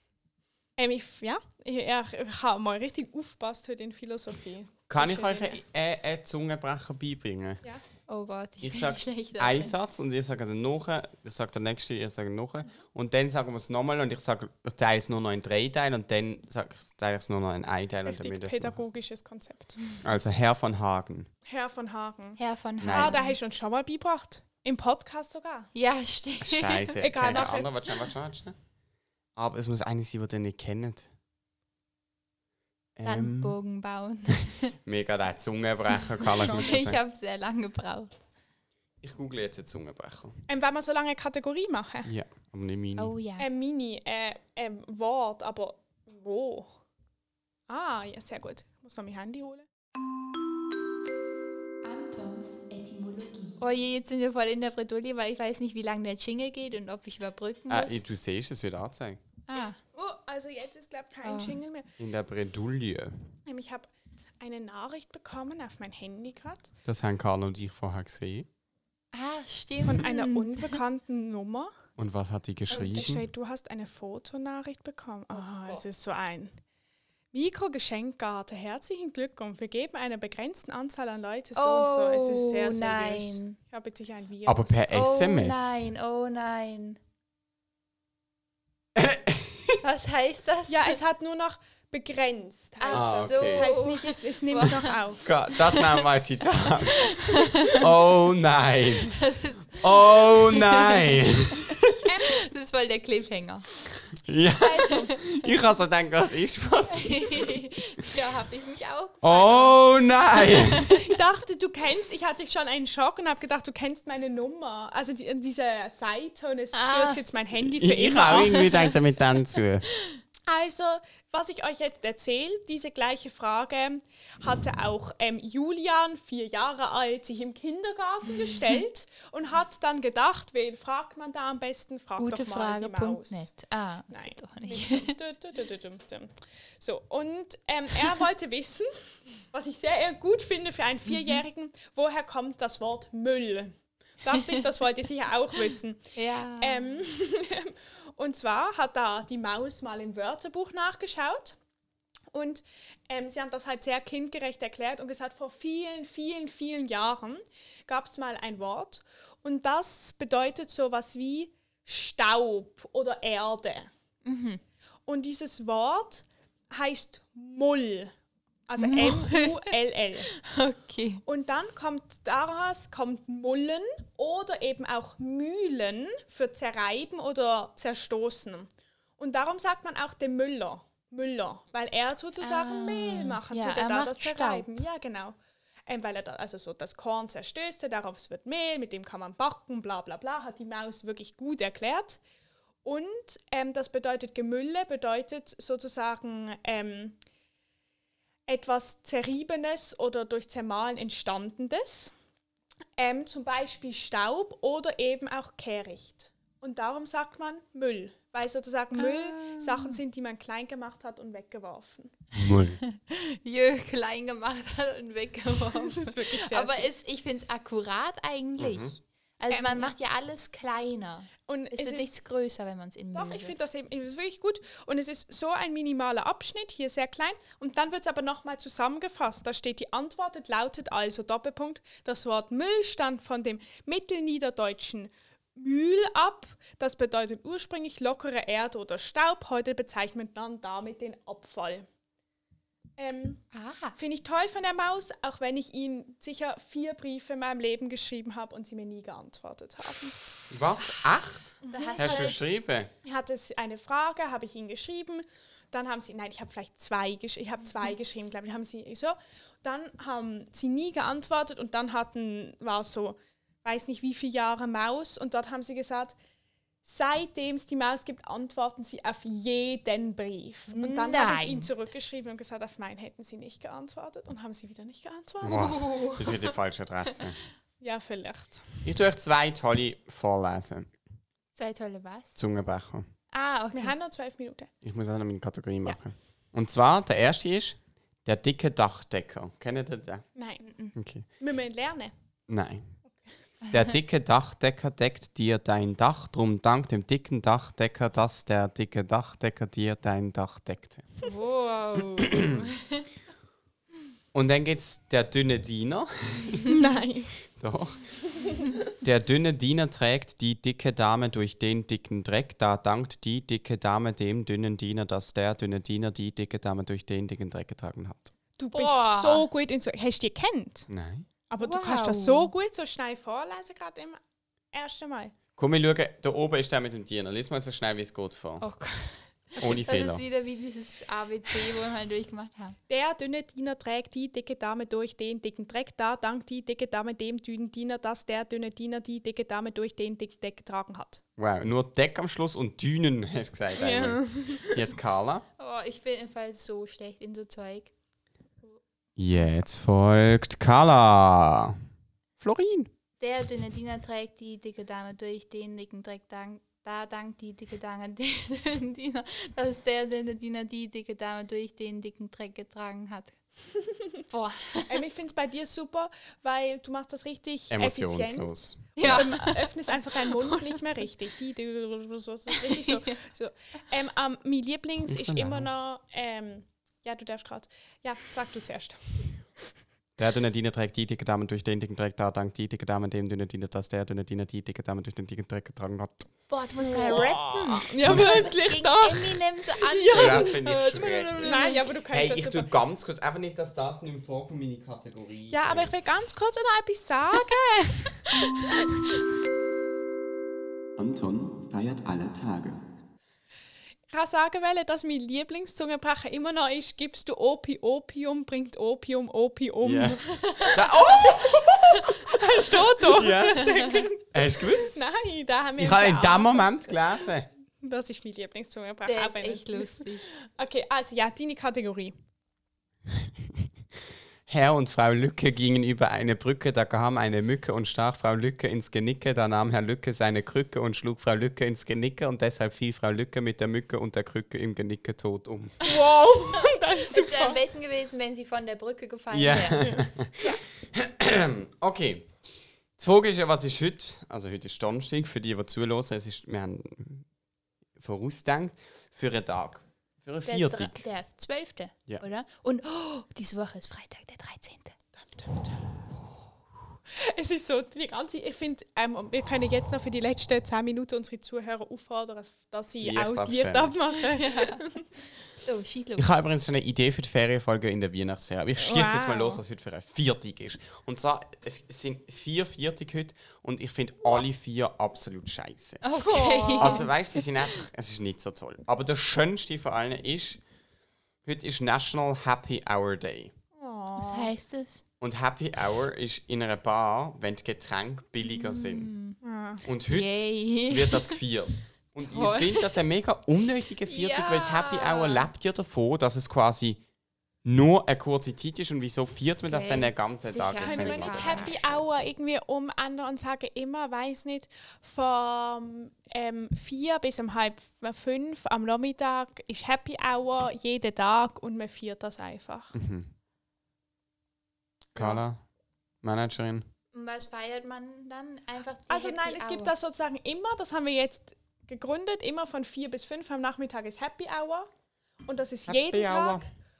Ähm, ich, ja, ich, ich, ich habe mal richtig aufgepasst heute in Philosophie. Kann ich Zwischen euch den- einen äh, äh, Zungenbrecher beibringen? Oh Gott, ich, Ich bin sag schlecht. darin. Ein Satz und ihr sagt dann noch, das sagt der nächste, ihr sagt noch. Und dann sagen wir es nochmal und ich sage, ich teile es nur noch in drei Teile und dann sag ich, teile ich es nur noch in ein Teil. Und Richtig damit pädagogisches Konzept. Also Herr von Hagen. Herr von Hagen. Herr von Nein. Ah, Hagen. da hast du uns schon mal beigebracht. Im Podcast sogar. ja, stimmt. Scheiße, Egal, Egal, keine mach andere. Warte, schnell, warte, schnell, warte. schnell. Aber es muss eine sein, die ihr nicht kennt. Ähm, Sandbogen bauen. Mega der Zungenbrecher, kann ich gut Ich sagen. habe sehr lange gebraucht. Ich google jetzt den Zungenbrecher. Ähm, wenn wir so lange eine Kategorie machen. Ja, aber nicht meine. Oh ja. Ein Mini, äh, ein Wort, aber wo? Ah, ja, sehr gut. Ich muss noch mein Handy holen. Antons Etymologie. Oh je, jetzt sind wir voll in der Bredouille, weil ich weiß nicht, wie lange der Jingle geht und ob ich überbrücken Ah, muss. du siehst, es wird angezeigt. ah, Oh, also jetzt ist, glaube ich, kein Ah. Jingle mehr. In der Bredouille. Ähm, Ich habe eine Nachricht bekommen auf mein Handy gerade Das haben Karl und ich vorher gesehen. ah, stimmt. von einer unbekannten Nummer. Und was Oh, hat die Da geschrieben? steht, du hast eine Fotonachricht bekommen. Ah, es ist so ein. Mikro Geschenkkarte. Herzlichen Glückwunsch. Wir geben einer begrenzten Anzahl an Leute so und so. Es ist sehr Oh, seriös. nein. Ich habe jetzt sicher ein Virus. Aber per Oh SMS. nein, oh nein. Was heißt das? Ja, es hat nur noch begrenzt. heißt Ach Ah, so. okay. Das heißt nicht, es, es nimmt noch auf. Gott, das nahm mal Zitat. Oh nein. Oh nein. Das ist voll der Cliffhanger. Ja. Also, Ich habe so gedacht, was ist passiert? ja, habe ich mich auch. Oh nein. Ich dachte, du kennst, ich hatte schon einen Schock und habe gedacht, du kennst meine Nummer. Also die, diese Seite und es Ah. stürzt jetzt mein Handy für Ich immer. habe auch irgendwie gedacht, so mit dann zu. Also, was ich euch jetzt erzähle, diese gleiche Frage hatte auch ähm, Julian, vier Jahre alt, sich im Kindergarten gestellt und hat dann gedacht, wen fragt man da am besten? Fragt Gute doch mal Frage, die Maus. Punkt net. Ah, Nein. geht doch Nicht nicht. so. Dü- dü- dü- dü- düm- düm. So, und ähm, er wollte wissen, was ich sehr eher gut finde für einen Vierjährigen, woher kommt das Wort Müll? Dachte ich, das wollt ihr sicher auch wissen. Ja. Ähm, und zwar hat da die Maus mal im Wörterbuch nachgeschaut. Und ähm, sie haben das halt sehr kindgerecht erklärt und gesagt, vor vielen, vielen, vielen Jahren gab es mal ein Wort. Und das bedeutet sowas wie Staub oder Erde. Und dieses Wort heißt Mull. Also M-U-L-L. okay. Und dann kommt daraus kommt Mullen oder eben auch Mühlen für zerreiben oder zerstoßen. Und darum sagt man auch dem Müller, Müller, weil er tut sozusagen Ah, Mehl machen, ja, tut er er, da macht das zerreiben. Ja, genau. Ähm, weil er da, also so das Korn zerstößt, er, daraus wird Mehl, mit dem kann man backen, bla bla bla, hat die Maus wirklich gut erklärt. Und ähm, das bedeutet Gemülle, bedeutet sozusagen ähm, etwas Zerriebenes oder durch Zermahlen entstandenes. Ähm, zum Beispiel Staub oder eben auch Kehricht. Und darum sagt man Müll, weil sozusagen Müll Sachen sind, die man klein gemacht hat und weggeworfen. Mull. Jö, klein gemacht hat und weggeworfen. ist wirklich Aber es, ich finde es akkurat eigentlich. Mhm. Also Ähm, man macht ja alles kleiner. und Es, wird nichts größer, wenn man es in Doch, Müll ich finde das wirft. eben es ist wirklich gut. Und es ist so ein minimaler Abschnitt, hier sehr klein. Und dann wird es aber nochmal zusammengefasst. Da steht, die Antwort lautet also, Doppelpunkt, das Wort Müll stammt von dem mittelniederdeutschen Mühl ab. Das bedeutet ursprünglich lockere Erde oder Staub. Heute bezeichnet man damit den Abfall. Ähm, Ah, Finde ich toll von der Maus, auch wenn ich ihm sicher vier Briefe in meinem Leben geschrieben habe und sie mir nie geantwortet haben. Was? Acht? da hast, Hast du du geschrieben? hat es eine Frage, habe ich ihnen geschrieben. Dann haben sie, nein, ich habe vielleicht zwei, gesch ich habe Mhm. zwei geschrieben, glaube ich, haben sie so. Dann haben sie nie geantwortet und dann hatten, war so, weiß nicht wie viele Jahre Maus und dort haben sie gesagt, Seitdem es die Maus gibt, antworten sie auf jeden Brief. Und dann habe ich Nein. ihn zurückgeschrieben und gesagt, auf meinen hätten sie nicht geantwortet und haben sie wieder nicht Oh. geantwortet. Boah, das ist die falsche Adresse. Ja, vielleicht. Ich tue euch zwei tolle vorlesen. Zwei tolle was? Zungenbrecher. Ah, Wir okay. haben noch zwölf Minuten. Ich muss auch noch meine Kategorie machen. Und zwar, der erste ist der dicke Dachdecker. Kennt ihr den? Nein, Okay. wir müssen lernen. Nein. Der dicke Dachdecker deckt dir dein Dach, drum dank dem dicken Dachdecker, dass der dicke Dachdecker dir dein Dach deckte. Wow. Und dann geht's der dünne Diener. Nein. Doch. Der dünne Diener trägt die dicke Dame durch den dicken Dreck, da dankt die dicke Dame dem dünnen Diener, dass der dünne Diener die dicke Dame durch den dicken Dreck getragen hat. Du Boah. bist so gut in so. Hast du die kennt? Nein. Aber du kannst das so Wow. gut, so schnell vorlesen, gerade im ersten Mal. Komm, wir schauen, da oben ist der mit dem Diener. Lies mal so schnell, wie es geht vor. Oh Gott. Ohne Das Fehler. ist wieder wie dieses ABC, wo wir mal durchgemacht haben. Der dünne Diener trägt die dicke Dame durch den dicken Dreck, da dankt die dicke Dame dem dünnen Diener, dass der dünne Diener die dicke Dame durch den dicken Dreck getragen hat. Wow, nur Deck am Schluss und Dünen, hast du gesagt. einmal. Jetzt Carla. Oh, ich bin im Fall so schlecht in so Zeug. Jetzt folgt Carla. Florin. Der dünne Diener trägt die dicke Dame durch den dicken Dreck. Dank, da dankt die dicke Dame den dünnen Diener, dass der dünne Diener die dicke Dame durch den dicken Dreck getragen hat. Boah, ähm, ich finde es bei dir super, weil du machst das richtig effizient. Emotionslos. ja. Ähm, öffnest einfach deinen Mund nicht mehr richtig. Die, die, so, so, richtig so. so. Ähm, ähm, mein Lieblings Ich ist bin immer lang. noch. Ähm, ja, du darfst gerade. Ja, sag du zuerst. Der dünne Diener trägt die dicke Dame durch den dicken Dreck, da dankt die dicke Dame dem dünnen Diener, dass der dünne Diener die dicke Dame durch den dicken Dreck getragen hat. Boah, du musst mal Ah, rappen. Ja, wirklich Gegen doch. Eminem so an. Ja, finde ich schrecklich. Nein, ja, aber du kannst Hey, das ich super. tue ganz kurz, einfach nicht, dass das nicht mehr vorkommt, meine Kategorie. Ja, aber ich will ganz kurz noch etwas sagen. Anton feiert alle Tage. Ich kann sagen, wollen, dass mein Lieblingszungenbrecher immer noch ist, gibst du Opi Opium, bringt Opium Opium. Ja. oh! Yeah. Ja. Hast du gewusst? Nein, da haben wir... Ich habe in den dem Moment gelesen. Das ist mein Lieblingszungenbrecher. Der auch ist wenn es- echt lustig. Okay, also ja, deine Kategorie. Herr und Frau Lücke gingen über eine Brücke, da kam eine Mücke und stach Frau Lücke ins Genicke, da nahm Herr Lücke seine Krücke und schlug Frau Lücke ins Genicke und deshalb fiel Frau Lücke mit der Mücke und der Krücke im Genicke tot um. Wow, das ist Es wäre am super. besten gewesen, wenn sie von der Brücke gefallen Ja. wäre. Okay. Die Frage ist ja, was ist heute? Also heute ist Donnerstag, für die, die zuhören, es ist, wir haben vorausgedacht, für einen Tag. Für einen Der, Viertag. Dre- der 12. Ja. oder? Und oh, diese Woche ist Freitag, der 13. Es ist so, die ganze, ich finde, ähm, wir können jetzt noch für die letzten 10 Minuten unsere Zuhörer auffordern, dass sie Licht auch das Licht abmachen. So, Oh, schieß los. Ich habe übrigens schon eine Idee für die Ferienfolge in der Weihnachtsferie. Aber ich schieße jetzt mal Wow. los, was heute für ein Viertig ist. Und zwar, es sind vier Viertig heute und ich finde alle vier absolut scheiße. Oh. Okay. Oh. Also weißt du, die sind einfach, es ist nicht so toll. Aber der schönste von allen ist, heute ist National Happy Hour Day. Was Oh. heißt es? Und Happy Hour ist in einer Bar, wenn die Getränke billiger sind. Ah. Und heute Yay. wird das gefeiert. Und Toll. ich finde das ein mega unnötiger Viertag, weil die Happy Ja. Hour lebt ja davon, dass es quasi nur eine kurze Zeit ist und wieso feiert man das Okay. dann den ganzen Sicher Tag? Das Können finde wir ich nicht total Happy scheiße. Hour irgendwie umändern und sagen immer, weiß nicht, vom ähm, 4 bis um halb fünf am Nachmittag ist Happy Hour jeden Tag und man feiert das einfach. Mhm. Carla, Managerin. Und was feiert man dann? Einfach die Also Happy nein, es gibt Hour. das sozusagen immer, das haben wir jetzt gegründet, immer von 4 bis 5 am Nachmittag ist Happy Hour und das ist jeden Hour. Tag